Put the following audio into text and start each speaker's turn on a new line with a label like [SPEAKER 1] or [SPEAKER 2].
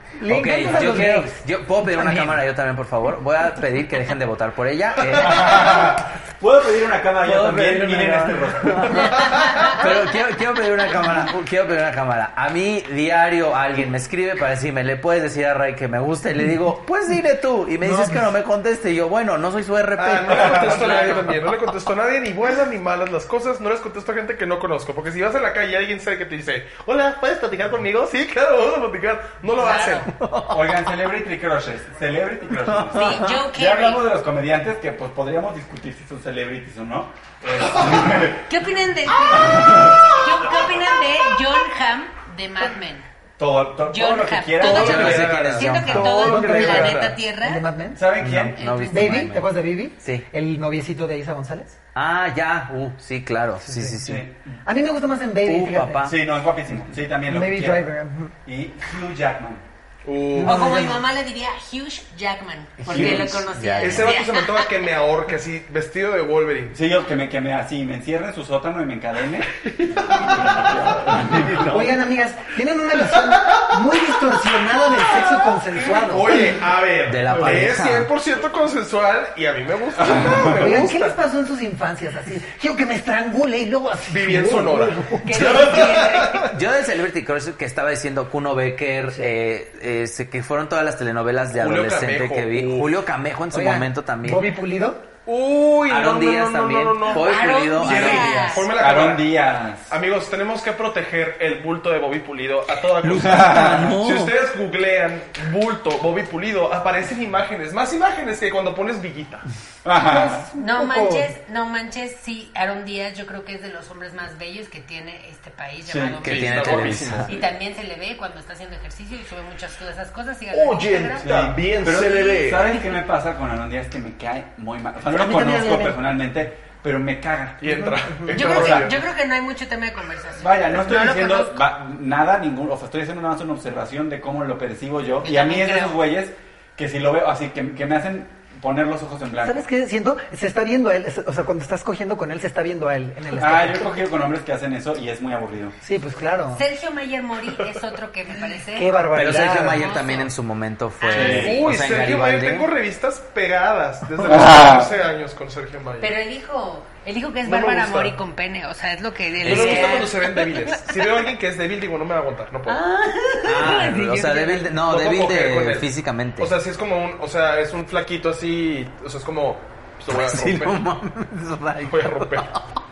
[SPEAKER 1] Le
[SPEAKER 2] ok,
[SPEAKER 1] encantas a
[SPEAKER 2] yo
[SPEAKER 1] los
[SPEAKER 2] quiero.
[SPEAKER 1] gays.
[SPEAKER 2] Yo, ¿Puedo pedir una
[SPEAKER 1] También.
[SPEAKER 2] cámara yo también, por favor? Voy a pedir que dejen de votar por ella. eh,
[SPEAKER 3] Puedo pedir una cámara yo
[SPEAKER 2] Puedo
[SPEAKER 3] también.
[SPEAKER 2] pedir una
[SPEAKER 3] Miren este
[SPEAKER 2] cámara.
[SPEAKER 3] rostro.
[SPEAKER 2] pero quiero, quiero pedir una cámara. uh, Quiero pedir una cámara. A mí, diario, alguien me escribe para decirme, ¿le puedes decir a Ray que me gusta? Y le digo, pues dile tú. Y me dices que no me conteste. Y yo, bueno, no soy su RP.
[SPEAKER 4] Ah, no le contesto a nadie también, no le contesto a nadie, ni buenas ni malas las cosas, no les contesto a gente que no conozco, porque si vas a la calle y alguien sabe que te dice, hola, ¿puedes platicar conmigo? Sí, claro, vamos a platicar, no lo hacen.
[SPEAKER 3] Oigan, Celebrity Crushes. Celebrity Crushes.
[SPEAKER 5] Sí, Joe Carey.
[SPEAKER 3] Ya hablamos de los comediantes que pues podríamos discutir si son celebrities o no. Este,
[SPEAKER 5] ¿Qué opinan de... ¿Qué, qué opinan de John Hamm de Mad Men?
[SPEAKER 3] todo, to- todo
[SPEAKER 5] John
[SPEAKER 3] lo que
[SPEAKER 5] Hamm.
[SPEAKER 3] quieran.
[SPEAKER 2] todo
[SPEAKER 5] Todo
[SPEAKER 2] lo
[SPEAKER 5] lo
[SPEAKER 2] que
[SPEAKER 5] que-
[SPEAKER 2] quieras,
[SPEAKER 5] Siento
[SPEAKER 2] John
[SPEAKER 5] que
[SPEAKER 2] Hamm.
[SPEAKER 5] todo
[SPEAKER 4] Todo
[SPEAKER 5] el
[SPEAKER 4] lo que
[SPEAKER 5] planeta
[SPEAKER 4] quieras.
[SPEAKER 1] ¿El de Mad
[SPEAKER 5] Tierra...
[SPEAKER 1] Men?
[SPEAKER 3] ¿Saben quién?
[SPEAKER 2] No, no viste
[SPEAKER 1] Baby,
[SPEAKER 2] Mad Men.
[SPEAKER 1] ¿te acuerdas de Baby?
[SPEAKER 2] Sí.
[SPEAKER 1] El noviecito de Isa González.
[SPEAKER 2] Ah, ya. Uh, sí, claro. Sí, sí, sí.
[SPEAKER 3] Sí. Ah,
[SPEAKER 1] A mí me gusta más en Baby,
[SPEAKER 2] Uh,
[SPEAKER 1] fíjate.
[SPEAKER 2] papá.
[SPEAKER 3] Sí, no, es guapísimo. Sí, también lo
[SPEAKER 1] Baby
[SPEAKER 3] que quieran.
[SPEAKER 1] Driver. ujú.
[SPEAKER 3] Y Hugh Jackman.
[SPEAKER 4] Uh,
[SPEAKER 5] O como mi mamá le diría, Hugh Jackman, porque
[SPEAKER 3] Hugh
[SPEAKER 5] lo conocía.
[SPEAKER 2] Jackman.
[SPEAKER 4] ese vato se me antoja que me ahorque así, vestido de Wolverine.
[SPEAKER 3] Sí, yo que me, que me así, me encierre en su sótano y me encadene.
[SPEAKER 1] Oigan, amigas, tienen una visión muy distorsionada del sexo consensuado.
[SPEAKER 4] Ah, Oye, a ver,
[SPEAKER 2] De la
[SPEAKER 4] es
[SPEAKER 2] pareja. Ah,
[SPEAKER 4] 100% consensual y a mí me gusta. me
[SPEAKER 1] Oigan, ¿qué
[SPEAKER 4] gusta.
[SPEAKER 1] les pasó en sus infancias? Así, quiero que me estrangule y luego así.
[SPEAKER 4] Viví en Sonora.
[SPEAKER 2] Yo de Celebrity Crush que estaba diciendo Kuno Becker, eh, eh, se- que fueron todas las telenovelas de
[SPEAKER 4] Julio
[SPEAKER 2] adolescente
[SPEAKER 4] Camejo.
[SPEAKER 2] que vi.
[SPEAKER 4] Uf.
[SPEAKER 2] Julio Camejo en su
[SPEAKER 1] Oigan,
[SPEAKER 2] momento también.
[SPEAKER 1] Bobby Pulido.
[SPEAKER 4] Uy, no, no,
[SPEAKER 2] Aaron Díaz
[SPEAKER 4] no, no,
[SPEAKER 2] también.
[SPEAKER 4] no, no, no.
[SPEAKER 2] Bobby
[SPEAKER 5] Aaron
[SPEAKER 2] Pulido, Aaron
[SPEAKER 5] Díaz.
[SPEAKER 2] Díaz.
[SPEAKER 4] Ponme la cámara.
[SPEAKER 3] Aarón Díaz.
[SPEAKER 4] Amigos, tenemos que proteger el bulto de Bobby Pulido a toda costa. Si ustedes googlean bulto Bobby Pulido, aparecen imágenes, más imágenes que cuando pones villita.
[SPEAKER 3] Ajá.
[SPEAKER 1] Oh.
[SPEAKER 5] No manches, no manches, sí, Aaron Díaz yo creo que es de los hombres más bellos que tiene este país
[SPEAKER 3] Sí,
[SPEAKER 5] llamado
[SPEAKER 2] que
[SPEAKER 5] México.
[SPEAKER 2] tiene
[SPEAKER 4] está
[SPEAKER 2] Televisa.
[SPEAKER 4] guapísimo.
[SPEAKER 5] Y también se le ve cuando está haciendo ejercicio y sube muchas de esas cosas. síganlo en
[SPEAKER 4] Oye,
[SPEAKER 5] Instagram.
[SPEAKER 4] también se le ve.
[SPEAKER 3] ¿Saben qué me pasa con Aaron Díaz? Que me cae muy mal. O sea, no
[SPEAKER 1] A
[SPEAKER 3] lo
[SPEAKER 1] mí también
[SPEAKER 3] conozco
[SPEAKER 1] me-
[SPEAKER 3] personalmente, pero me caga.
[SPEAKER 4] Y entra.
[SPEAKER 5] Yo creo, que, yo creo que no hay mucho tema de conversación. Pues
[SPEAKER 3] Vaya, no estoy
[SPEAKER 5] lo
[SPEAKER 3] diciendo
[SPEAKER 5] conozco.
[SPEAKER 3] va- nada, ningún, o sea, estoy haciendo nada más una observación de cómo lo percibo yo. Y a mí es de esos güeyes que si lo veo así, que, que me hacen poner los ojos en blanco.
[SPEAKER 1] ¿Sabes qué siento? Se está viendo a él. O sea, cuando estás cogiendo con él, se está viendo a él en el espejo.
[SPEAKER 3] Ah, yo he cogido con hombres que hacen eso y es muy aburrido.
[SPEAKER 1] Sí, pues claro.
[SPEAKER 5] Sergio Mayer Mori es otro que me parece.
[SPEAKER 1] Qué barbaridad.
[SPEAKER 2] Pero Sergio Mayer
[SPEAKER 5] Hermoso.
[SPEAKER 2] también en su momento fue.
[SPEAKER 5] Ah, sí.
[SPEAKER 2] o
[SPEAKER 4] Uy,
[SPEAKER 2] sea, en
[SPEAKER 4] Sergio Mayer,
[SPEAKER 2] Garibaldi.
[SPEAKER 4] tengo revistas pegadas desde los
[SPEAKER 3] Ah.
[SPEAKER 4] 14 años con Sergio Mayer.
[SPEAKER 5] Pero él dijo, él dijo que es
[SPEAKER 4] No me
[SPEAKER 5] Bárbara
[SPEAKER 4] gusta.
[SPEAKER 5] Mori con pene, o sea, es lo que él
[SPEAKER 4] No me gusta
[SPEAKER 5] decía.
[SPEAKER 4] cuando se ven débiles. Si veo a alguien que es débil, digo, no me va a aguantar, no puedo.
[SPEAKER 2] Ah, o sea, débil de, no,
[SPEAKER 4] puedo
[SPEAKER 2] débil
[SPEAKER 4] coger con
[SPEAKER 2] de
[SPEAKER 4] él.
[SPEAKER 2] físicamente.
[SPEAKER 4] O sea, si es como un, o sea, es un flaquito así, o sea, es como, pues, lo voy a
[SPEAKER 2] Sí, no
[SPEAKER 4] romper.
[SPEAKER 2] mames, Ray.
[SPEAKER 4] voy a romper.